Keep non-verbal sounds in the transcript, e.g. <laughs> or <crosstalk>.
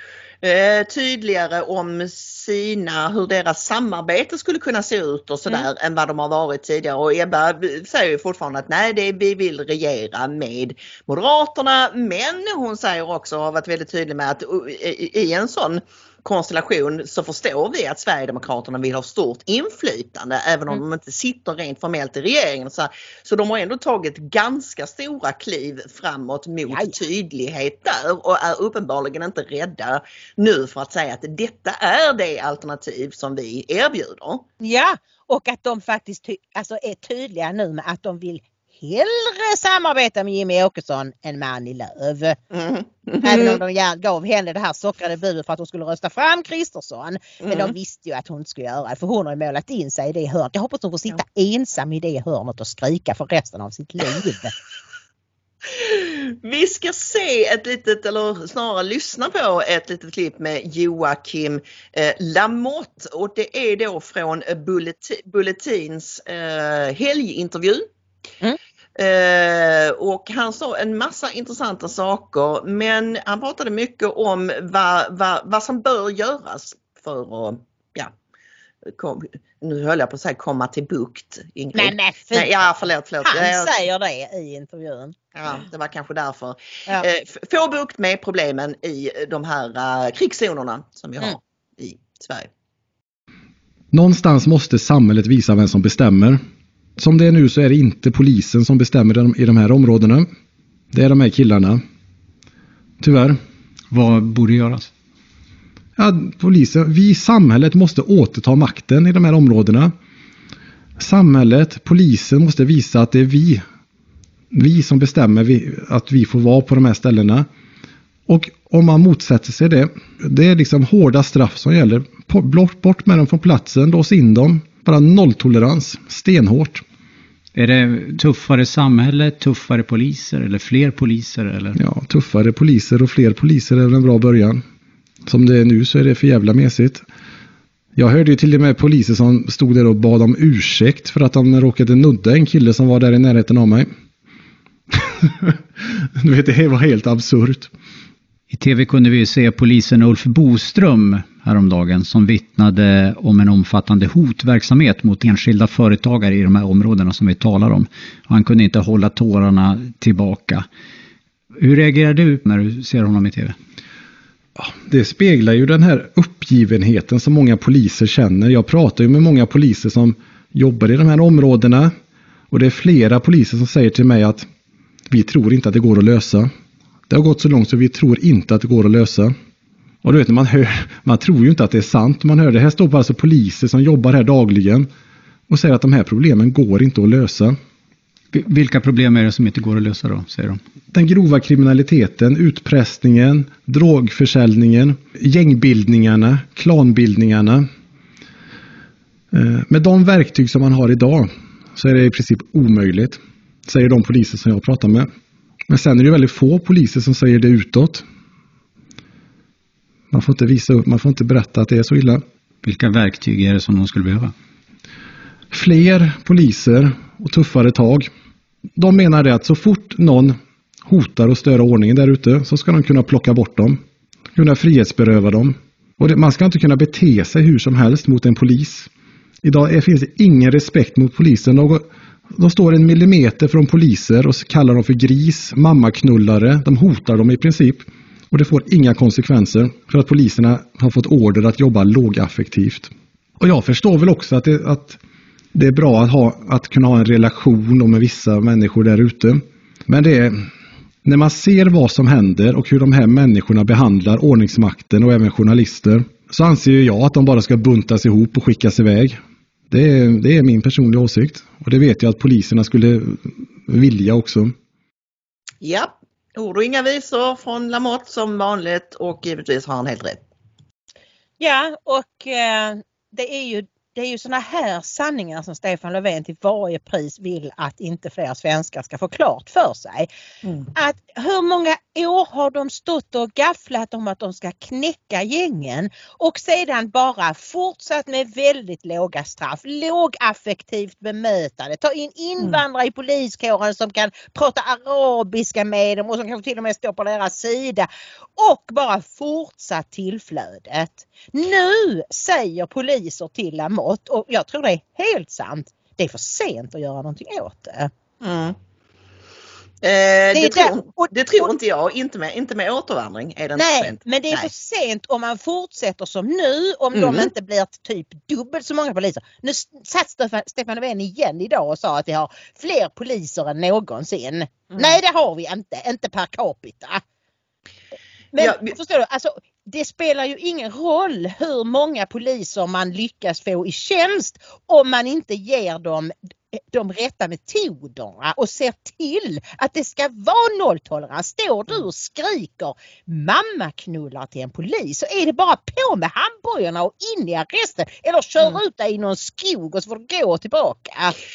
eh, tydligare om sina, hur deras samarbete skulle kunna se ut och sådär än vad de har varit tidigare. Och Ebba säger ju fortfarande att nej, det, vi vill regera med Moderaterna. Men hon säger också, har varit väldigt tydlig med att i, i en sån konstellation så förstår vi att Sverigedemokraterna vill ha stort inflytande även om de inte sitter rent formellt i regeringen. Så, så de har ändå tagit ganska stora kliv framåt mot Jaja. tydlighet där och är uppenbarligen inte rädda nu för att säga att detta är det alternativ som vi erbjuder. Ja, och att de faktiskt alltså är tydliga nu med att de vill hellre samarbeta med Jimmie Åkesson än med Annie Lööf. Mm. Även om de gärna gav henne det här sockrade budet för att hon skulle rösta fram Kristersson. Men Mm. de visste ju att hon inte skulle göra det för hon har ju målat in sig i det hörnet. Jag hoppas hon får sitta ensam i det hörnet och skrika för resten av sitt liv. <laughs> Vi ska se ett litet, eller snarare lyssna på ett litet klipp med Joakim eh, Lamotte och det är då från Bulletin, Bulletins eh, helgintervju. Mm. Eh, och han sa en massa intressanta saker men han pratade mycket om vad, vad, vad som bör göras för att, ja, kom, nu höll jag på att säga komma till bukt. Ingrid. Nej men fy! Nej, ja, förlåt, förlåt. Han Jag- säger det i intervjun. Ja, det var kanske därför. Ja. Eh, Få bukt med problemen i de här uh, krigszonerna som vi har Mm. i Sverige. Någonstans måste samhället visa vem som bestämmer. Som det är nu så är det inte polisen som bestämmer i de- här områdena. Det är de här killarna. Tyvärr. Vad borde göras? Ja, polisen, vi i samhället måste återta makten i de här områdena. Samhället, polisen måste visa att det är vi. Vi som bestämmer att vi får vara på de här ställena. Och om man motsätter sig det, det är liksom hårda straff som gäller. Bort, bort med dem från platsen, lås in dem. Bara nolltolerans, stenhårt. Är det tuffare samhälle, tuffare poliser eller fler poliser? Eller? Ja, tuffare poliser och fler poliser är väl en bra början. Som det är nu så är det för jävla mesigt. Jag hörde ju till och med poliser som stod där och bad om ursäkt för att de råkade nudda en kille som var där i närheten av mig. <laughs> du vet, det var helt absurt. I tv kunde vi se polisen Ulf Boström häromdagen som vittnade om en omfattande hotverksamhet mot enskilda företagare i de här områdena som vi talar om. Han kunde inte hålla tårarna tillbaka. Hur reagerar du när du ser honom i tv? Det speglar ju den här uppgivenheten som många poliser känner. Jag pratar ju med många poliser som jobbar i de här områdena. Och det är flera poliser som säger till mig att vi tror inte att det går att lösa. Det har gått så långt så vi tror inte att det går att lösa. Och du vet man hör, man tror ju inte att det är sant. Man hör det här står alltså poliser som jobbar här dagligen och säger att de här problemen går inte att lösa. Vi- Vilka problem är det som inte går att lösa då, säger de? Den grova kriminaliteten, utpressningen, drogförsäljningen, gängbildningarna, klanbildningarna. Eh, Med de verktyg som man har idag så är det i princip omöjligt, säger de poliser som jag pratar med. Men sen är det ju väldigt få poliser som säger det utåt. Man får inte visa upp, man får inte berätta att det är så illa. Vilka verktyg är det som de skulle behöva? Fler poliser och tuffare tag. De menar det att så fort någon hotar och stör ordningen där ute så ska de kunna plocka bort dem. Kunna frihetsberöva dem. Och det, man ska inte kunna bete sig hur som helst mot en polis. Idag finns det ingen respekt mot polisen. De, de står en millimeter från poliser och kallar dem för gris, mammaknullare. De hotar dem i princip. Och det får inga konsekvenser för att poliserna har fått order att jobba lågaffektivt. Och jag förstår väl också att det, att det är bra att, ha, att kunna ha en relation med vissa människor där ute. Men det är, när man ser vad som händer och hur de här människorna behandlar ordningsmakten och även journalister så anser jag att de bara ska buntas ihop och skickas iväg. Det är, det är min personliga åsikt och det vet jag att poliserna skulle vilja också. Ja, ord och inga visor från Lamotte som vanligt och givetvis har han helt rätt. Ja och eh, det är ju det är ju sådana här sanningar som Stefan Löfven till varje pris vill att inte fler svenskar ska få klart för sig. Mm. Att hur många år har de stått och gafflat om att de ska knäcka gängen och sedan bara fortsatt med väldigt låga straff, lågaffektivt bemötande, ta in invandrare mm. i poliskåren som kan prata arabiska med dem och som kanske till och med står på deras sida och bara fortsatt tillflödet. Nu säger poliser till Lamotte och jag tror det är helt sant. Det är för sent att göra någonting åt det. Mm. Eh, det, det, tror, och, det tror inte jag, inte med, inte med återvandring är det nej, inte men det är nej. för sent om man fortsätter som nu om mm. de inte blir typ dubbelt så många poliser. Nu satt Stefan, Stefan Löfven igen idag och sa att vi har fler poliser än någonsin. Mm. Nej det har vi inte, inte per capita. Men ja, förstår du, alltså, det spelar ju ingen roll hur många poliser man lyckas få i tjänst om man inte ger dem de rätta metoderna och ser till att det ska vara nolltolerans. Står du och skriker mammaknullar till en polis så är det bara på med handbojorna och in i arresten eller kör mm. ut dig i någon skog och så får du gå tillbaka.